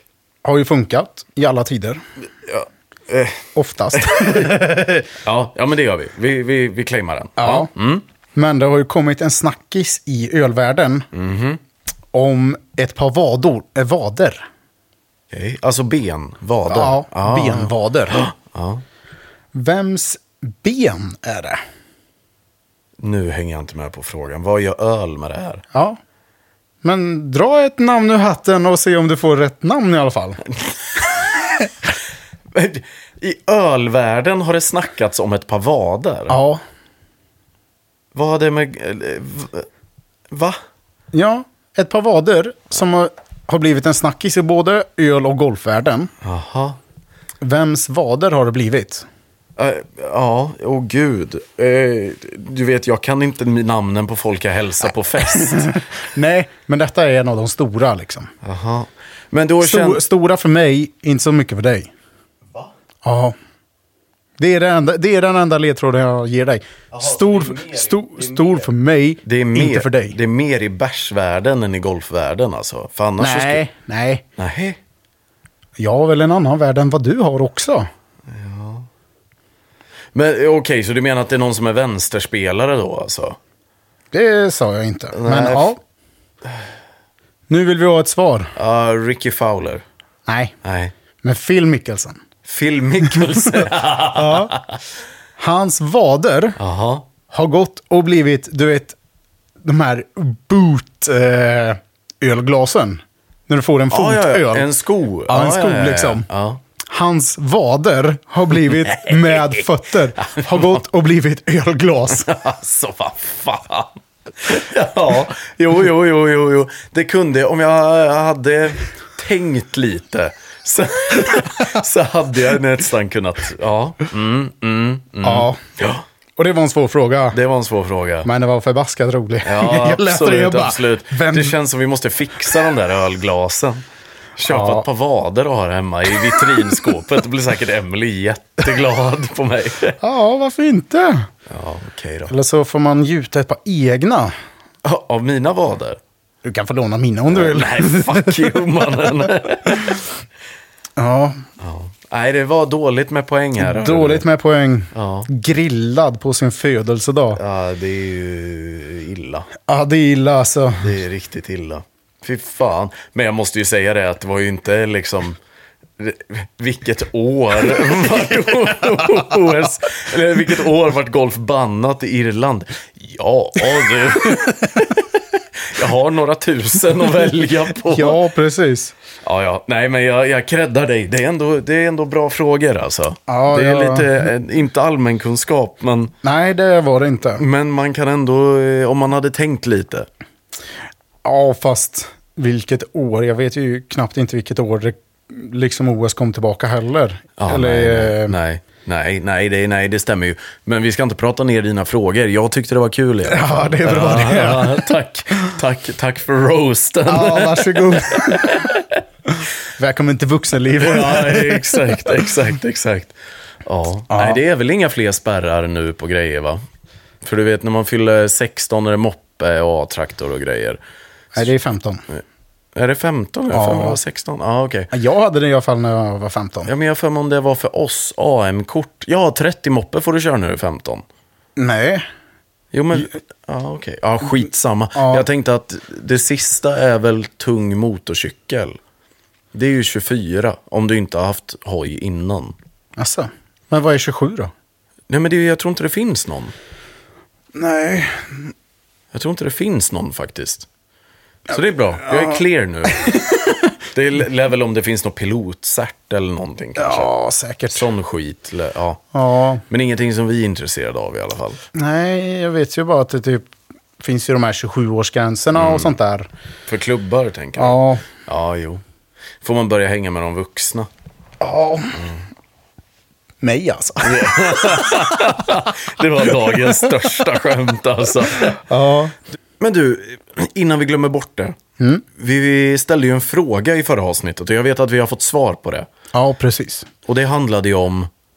har ju funkat i alla tider. eh. Oftast. Ja, ja men det gör vi. Vi, vi, vi claimar den. Ja. Men det har ju kommit en snackis i ölvärlden. Om ett par vador, eh, vader. Okej. Alltså ben, vader. Ja, Ah. benvader. Ja. Vems ben är det? Nu hänger jag inte med på frågan. Vad gör öl med det här? Ja. Men dra ett namn ur hatten och se om du får rätt namn i alla fall. I ölvärlden har det snackats om ett par vader. Ja. Vad har det med... eller, v- Va? Ja, ett par vader som har- har blivit en snackis i både öl och golfvärlden. Jaha. Vems vader har det blivit? Eh, Ja, åh oh, gud. Eh, du vet, jag kan inte namnen på folk jag hälsar på fest. Nej, men detta är en av de stora liksom. Jaha. Men då Stor, känns... stora för mig, inte så mycket för dig. Va? Ja. Det är, det, enda, det är den enda ledtråden jag ger dig. Stor, det är mer, stor, det är stor för mig, Det är mer, inte för dig. Det är mer i bärsvärlden än i golfvärlden alltså. För annars så skulle- Nej, nej. Nej. Jag har väl en annan värld än vad du har också. Men eh, okej, så du menar att det är någon som är vänsterspelare då alltså? Det sa jag inte. Men Nej. ja. Nu vill vi ha ett svar. Ja, Ricky Fowler. Nej, Nej. men Phil Mickelson. Phil Mickelson. Hans vader Jaha. har gått och blivit, du vet, de här boot-ölglasen. när du får en Ja, ja, fotöl. ja. En sko. Ja, en Ja, sko ja, ja, ja. liksom. Ja. Hans vader har blivit med fötter. Har gått och blivit ölglas. Alltså, vad fan. Ja, jo, jo, jo, jo, jo. Det kunde, om jag hade tänkt lite, så, så hade jag nästan kunnat, ja. Mm, mm, mm. Ja. ja. Och det var en svår fråga. Det var en svår fråga. Men det var förbaskat roligt. Ja, jag lät det, absolut, jag bara, absolut. Vem Det känns som vi måste fixa de där ölglasen. Köpa Ja. ett par vader och ha det hemma i vitrinskåpet. Då blir säkert Emily jätteglad på mig. Ja, varför inte? Ja, okej då. Eller så får man gjuta ett par egna. Ja, Av mina vader? Du kan få låna mina om du vill. Nej, fuck you mannen. Ja, Ja. Nej, det var dåligt med poäng här. hörde dåligt med poäng. Ja. Grillad på sin födelsedag. du. Ja, Ja, det är ju illa. det är illa alltså. Det är riktigt illa. Fy fan. Men jag måste ju säga det att det var ju inte liksom... Vilket år vart OS... Eller vilket år vart golf bannat i Irland? Ja, du. Jag har några tusen att välja på. Ja, precis. Ja, ja. Nej, men jag, jag creddar dig. Det är, ändå, det är ändå bra frågor alltså. Ja, det är ja. lite, eh, inte allmän kunskap, men, Nej, det var det inte. men man kan ändå, eh, om man hade tänkt lite. Ja, fast vilket år. Jag vet ju knappt inte vilket år det, liksom OS kom tillbaka heller. Ja, Eller, nej, eh, nej, nej, nej, det, nej, det stämmer ju. Men vi ska inte prata ner dina frågor. Jag tyckte det var kul. i alla fall. Ja, det är bra det. Ja, tack, tack, tack för roasten. Ja, varsågod. Välkommen till vuxenlivet. Ja, exakt, exakt, exakt. Ja. Ja. Nej, det är väl inga fler spärrar nu på grejer, va? För du vet, när man fyller 16 är det moppe och A-traktor och grejer. Nej, det är 15. Är det 15? Jag har för mig det var 16. Ja, okej. Jag hade det i alla fall när jag var 15. Ja, men jag har för mig om det var för oss AM-kort. Ja, 30 moppe får du köra nu, 15. Nej. Jo, men... Ja, okej. Ja, skitsamma. Ja. Jag tänkte att det sista är väl tung motorcykel. Det är ju 24, om du inte har haft hoj innan. Alltså. Men vad är 27 då? Nej, men det, är ju- jag tror inte det finns någon. Nej. Jag tror inte det finns någon faktiskt. Så det är bra. Jag är clear nu. det lär väl om det finns någon pilotcert eller någonting kanske. Ja, säkert. Sån skit. lä- Ja. Ja. Men ingenting som vi är intresserade av i alla fall. Nej, jag vet ju bara att det typ finns ju de här 27-årsgränserna Mm. och sånt där. För klubbar tänker jag. Ja. Ja, jo. Får man börja hänga med de vuxna? Ja. Mm. Mig alltså. Det var dagens största skämt alltså. Ja. Mm. Men du, innan vi glömmer bort det. Vi vi ställde ju en fråga i förra avsnittet och jag vet att vi har fått svar på det. Ja, precis. Och det handlade ju om